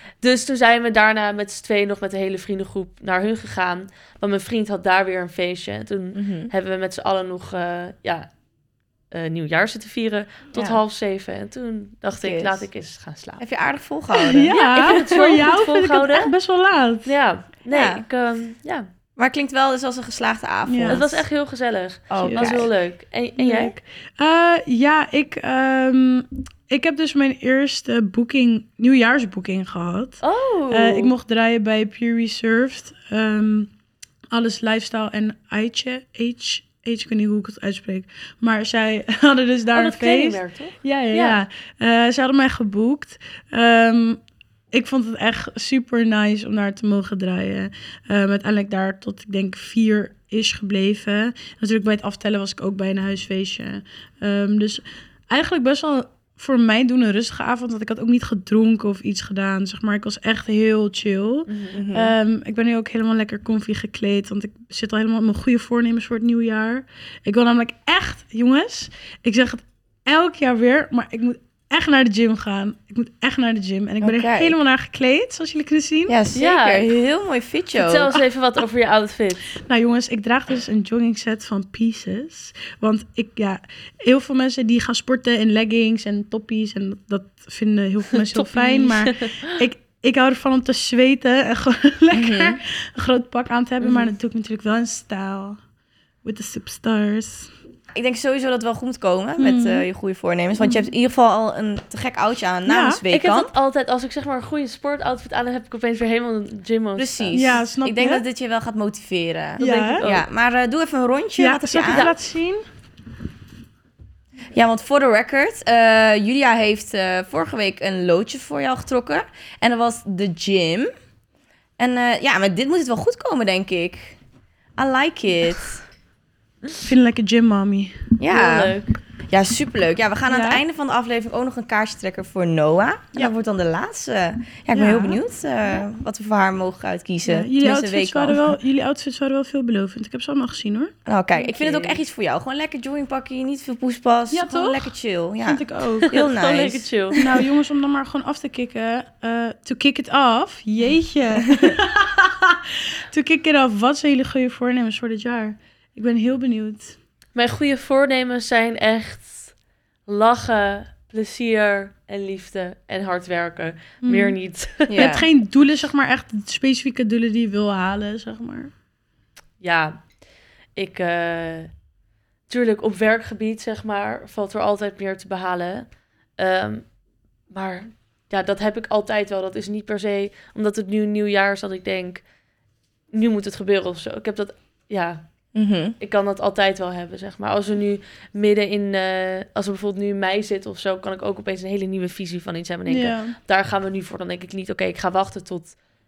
Dus toen zijn we daarna met z'n tweeën nog met de hele vriendengroep naar hun gegaan. Want mijn vriend had daar weer een feestje. En toen Mhm. hebben we met z'n allen nog eh, ja, eh, nieuwjaar zitten vieren tot Ja. half zeven. En toen dacht ik, Yes. laat ik eens gaan slapen. Heb je aardig volgehouden? Ja, ik vind het zo voor goed jou vind ik het volgehouden. echt best wel laat. Ja, nee, Ja. Ik, ehm, ja. Maar het klinkt wel dus als een geslaagde avond. Ja. het was echt heel gezellig. Oh, Het Het was kijk. heel leuk. En, en jij? Leuk. Eh, ja, ik, ehm, ik heb dus mijn eerste boeking, nieuwjaarsboeking gehad. Oh, Eh, ik mocht draaien bij Pure Reserved. Ehm, alles lifestyle en Aitje. H, H, ik weet niet hoe ik het uitspreek. Maar zij hadden dus daar oh, een dat feest. kledingmerk, toch? Ja, ja, Ja. ja. Eh, ze hadden mij geboekt. Ehm, ik vond het echt super nice om daar te mogen draaien. Ehm, uiteindelijk daar tot ik denk vier is gebleven. Natuurlijk bij het aftellen was ik ook bij een huisfeestje. Ehm, dus eigenlijk best wel voor mij doen een rustige avond. Want ik had ook niet gedronken of iets gedaan. Zeg maar, ik was echt heel chill. Mhm. Ehm, ik ben nu ook helemaal lekker comfy gekleed. Want ik zit al helemaal op mijn goede voornemens voor het nieuwe jaar. Ik wil namelijk echt, jongens, ik zeg het elk jaar weer, maar ik moet echt naar de gym gaan. Ik moet echt naar de gym. En ik ben Oké. er helemaal naar gekleed, zoals jullie kunnen zien. Ja, zeker. Ja. Heel mooi fitje ook. Vertel eens even wat over je outfit. Nou jongens, ik draag dus een jogging set van Pieces. Want ik, ja, heel veel mensen die gaan sporten in leggings en toppies. En dat vinden heel veel mensen heel fijn. Maar ik, ik hou ervan om te zweten en gewoon lekker Mhm. een groot pak aan te hebben. Maar dat doe ik natuurlijk wel in stijl. With the superstars. Ik denk sowieso dat het wel goed moet komen met Mhm. eh, je goede voornemens. Want je hebt in ieder geval al een te gek oudje aan namens Ik heb Weekamp. dat altijd, als ik zeg maar een goede sportoutfit aan heb, heb ik opeens weer helemaal een gym on. Precies. Ja, snap ik denk je? dat dit je wel gaat motiveren. Ja, denk hè? ik oh, ook. Ja, maar eh, doe even een rondje. ja wat heb je zal ik het aan? laten zien? Ja, want voor de record, eh, Julia heeft eh, vorige week een loodje voor jou getrokken. En dat was de gym. En eh, ja, maar dit moet het wel goed komen, denk ik. I like it. Ik vind het lekker gym mommy. Ja, Heel leuk. ja superleuk. Ja, we gaan aan het Ja. einde van de aflevering ook nog een kaartje trekken voor Noah. En Ja. dat wordt dan de laatste. Ja, ik ben Ja. heel benieuwd eh, wat we voor haar mogen uitkiezen. Ja, jullie, Tenminste, outfits weet ik waren wel, jullie outfits waren wel veelbelovend. Ik heb ze allemaal gezien hoor. Nou, kijk, ik vind het ook Oké. echt iets voor jou. Gewoon lekker joggingpakje, niet veel poespas. Ja, gewoon toch? lekker chill. Ja. Vind ik ook. Heel Gewoon lekker nice. chill. nou jongens, om dan maar gewoon af te kicken. eh, to kick it off. Jeetje. to kick it off. Wat zijn jullie goede voornemens voor dit jaar? Ik ben heel benieuwd. Mijn goede voornemens zijn echt lachen, plezier en liefde en hard werken. Mm. Hmm. Meer niet. Ja. Je hebt geen doelen, zeg maar, echt specifieke doelen die je wil halen, zeg maar. Ja, ik... eh, tuurlijk, op werkgebied, zeg maar, valt er altijd meer te behalen. Ehm, maar ja, dat heb ik altijd wel. Dat is niet per se omdat het nu een nieuw jaar is dat ik denk... Nu moet het gebeuren of zo. Ik heb dat... Ja, Mhm. ik kan dat altijd wel hebben, zeg maar. Als we nu midden in, eh, als we bijvoorbeeld nu in mei zitten of zo, kan ik ook opeens een hele nieuwe visie van iets hebben. En denken, Ja. daar gaan we nu voor. Dan denk ik niet, oké, ik ga wachten tot